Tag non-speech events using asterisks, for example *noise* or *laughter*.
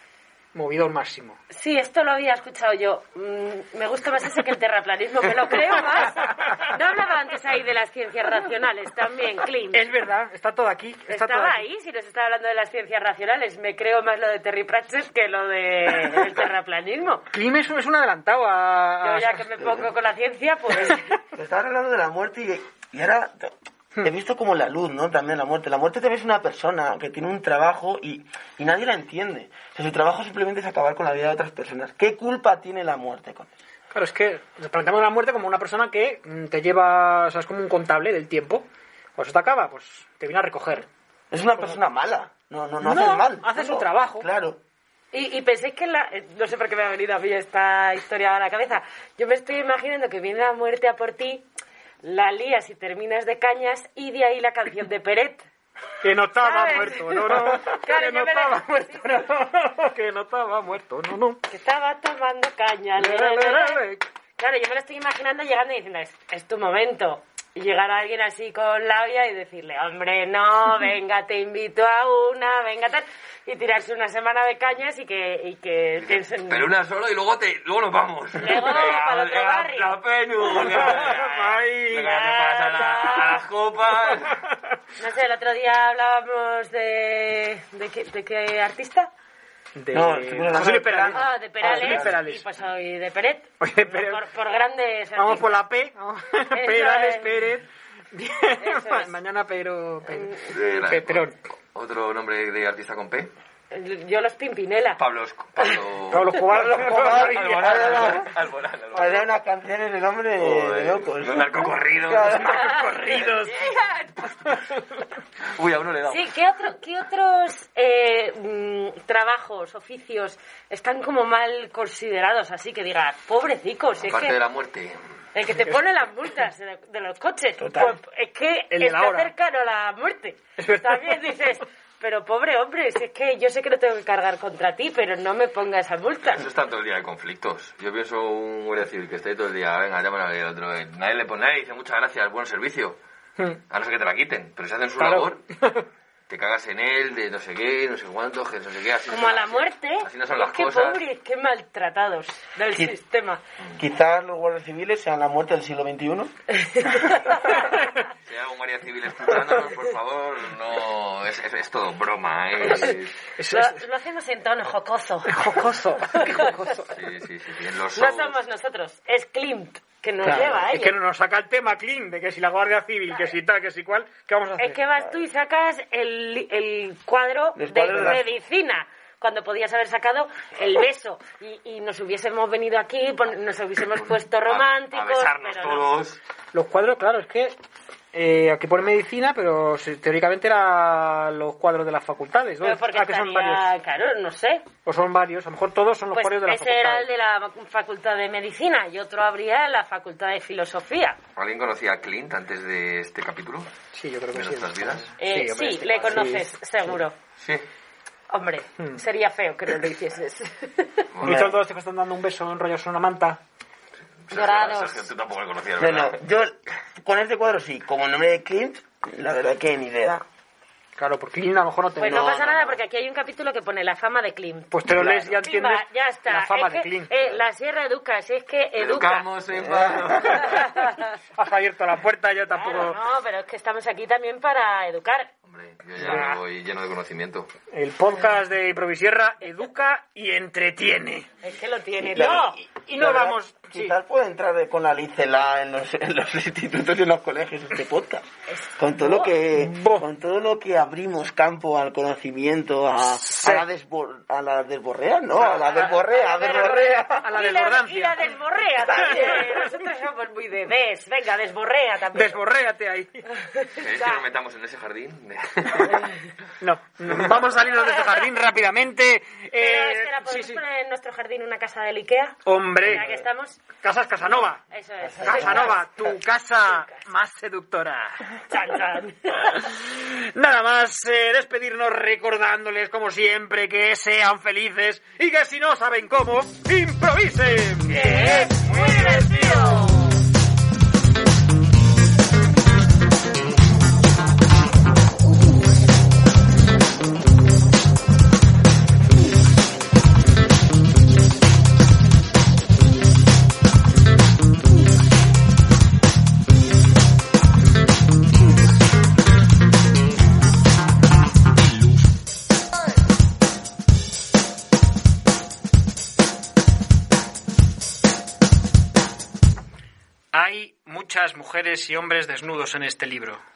Movido al máximo. Sí, esto lo había escuchado yo. Mm, me gusta más ese que el terraplanismo, me lo creo más. No hablaba antes ahí de las ciencias racionales también, Clint. Es verdad, está todo aquí. Está todo Estaba aquí. ahí, si nos está hablando de las ciencias racionales. Me creo más lo de Terry Pratchett que lo de el terraplanismo. Klim es, es un adelantado a... Yo ya que me pongo con la ciencia, pues... Te estabas hablando de la muerte y, y ahora te- he visto como la luz, ¿no? También la muerte. La muerte te ves una persona que tiene un trabajo y, y nadie la entiende. O sea, su trabajo simplemente es acabar con la vida de otras personas. ¿Qué culpa tiene la muerte con eso? Claro, es que nos planteamos la muerte como una persona que mm, te lleva... O sea, es como un contable del tiempo. Cuando eso te acaba, pues te viene a recoger. Es una persona mala. No, no, no, No, haces mal. hace su No, trabajo. Claro. Y, y penséis que la... eh, No sé por qué me ha venido a mí esta historia a la cabeza. Yo me estoy imaginando que viene la muerte a por ti, la lías y terminas de cañas, y de ahí la canción de Peret. Que no estaba ¿Sabes? muerto, no, no. *laughs* Claro, que no yo me la- *laughs* estaba muerto, no, no. Que no estaba muerto, no, no. Que estaba tomando caña. le, le, le, le. Claro, yo me lo estoy imaginando llegando y diciendo, es, es tu momento. Y llegar a alguien así con labia y decirle, hombre, no, venga, te invito a una, venga, tal. Y tirarse una semana de cañas y que, y que piensen... Pero una solo y luego te luego nos vamos. Luego para el otro la- barrio. La penu. Ay. Venga, te pasa la- a las copas. No sé, el otro día hablábamos de... ¿De qué, de qué artista? De... No, seguro no. José Luis Perales. Ah, de Perales. Luis Perales. Y pues hoy de Peret. Oye, pero- Por, por grandes Vamos artistas. por la *laughs* P. vamos. Perales, es. Pérez. *laughs* Eso es. Mm, Mañana pero... pero- Eh, la- Petrón. Otro nombre de artista con P. Yo los Pimpinela. *laughs* Pablo. Esco- Pablo. Pablo Escobar. *laughs* Escobar. Alborán, Alborán, Alborán, Alborán. Habrá unas canciones de nombre de, de Joder, locos. Los narcocorridos. *laughs* Claro. narcocorridos. Uy, a uno le he dado. Sí, ¿qué, otro- qué otros eh, mm, trabajos, oficios están como mal considerados? Así que digas, pobrecicos, si es Aparte que de la muerte. el que te pone las multas de, de los coches, Total. pues, es que El de la está hora. cercano a la *laughs* muerte. También dices, pero pobre hombre, si es que yo sé que no tengo que cargar contra ti, pero no me pongas esa multa. Eso está todo el día de conflictos. Yo pienso un guardia civil que esté todo el día, venga, llámame al otro. eh, Nadie le pone, nadie dice muchas gracias, buen servicio. A no ser que te la quiten, pero si hacen su Claro. labor, te cagas en él, de no sé qué, no sé cuánto, que no sé qué. Así no Como a son- la así- muerte. Así no son las qué cosas. pobres, qué maltratados del Sí. sistema. Quizás los guardias civiles sean la muerte del siglo XXI. Si hay algún guardia civil escuchándonos, por favor, no. Es, es- es todo broma, ¿eh? Sí, Eso es Lo, lo hacemos en tono jocoso. *laughs* jocoso. qué jocoso. sí, sí. sí. En los No shows. somos nosotros, es Klimt que nos Claro, lleva ¿eh? a es ello. que nos saca el tema clean de que si la Guardia Civil, que si tal, que si cual, ¿qué vamos a hacer? Es que vas tú y sacas el, el cuadro Los de cuadros de las- medicina, cuando podías haber sacado el beso. Y, y nos hubiésemos venido aquí, pon- nos hubiésemos puesto A- románticos. A, besarnos pero no. todos. Los cuadros, claro, es que eh, aquí pone medicina, pero se- teóricamente eran los cuadros de las facultades, ¿no? Pero porque Ah, que son estaría- varios. claro, no sé. O son varios, a lo mejor todos son los Pues cuadros de las ese era facultades. el de la Facultad de Medicina y otro habría en la Facultad de Filosofía. ¿Alguien conocía a Clint antes de este capítulo? Sí, yo creo que ¿De sí. nuestras vidas? Eh, sí, hombre, este le cuadro. conoces, Sí. seguro. Sí. Hombre, sería feo que no lo hicieses. Y todos los que están dando un beso enrollados en una manta. Dorados. Sergio, tú tampoco lo conocías, No, ¿verdad? no, yo con este cuadro sí, como el nombre de Clint, la verdad que ni idea. Claro, porque clean a lo mejor no te Pues no, No, pasa no, nada no. porque aquí hay un capítulo que pone la fama de Klimt. Pues te lo Claro. lees y ya Pimba, entiendes ya está. la fama Es de que, Clint. eh, la sierra educa, si es que educa. Educamos en vano. Has abierto la puerta, yo tampoco... Claro, no, pero es que estamos aquí también para educar. Hombre, yo ya me voy lleno de conocimiento. El podcast de Improvisierra educa y entretiene. Es que lo tiene La- todo. y no la verdad, vamos, sí. Quizás puede entrar eh, con la licela en los, *laughs* en los institutos y en los colegios este podcast. Con todo lo que, con todo lo que abrimos campo al conocimiento, a, a la, desbor, a la desborrea, *laughs* ¿no? A la desborrea, a la desborrea. A la Y desbordancia. Y la desborrea también. Nosotros somos muy de des. Venga, desborrea también. Desborréate ahí. ¿Queréis que nos metamos en ese jardín? No, no, vamos a salirnos de este jardín rápidamente. Pero Eh, es que la sí, podemos sí. poner en nuestro jardín una casa del Ikea. Hombre, Ya que estamos. Casas Casanova. Eso es. Casanova, tu casa más seductora. Chan, chan. *laughs* Nada más eh, despedirnos recordándoles, como siempre, que sean felices y que si no saben cómo, improvisen. es muy divertido. Hay muchas mujeres y hombres desnudos en este libro.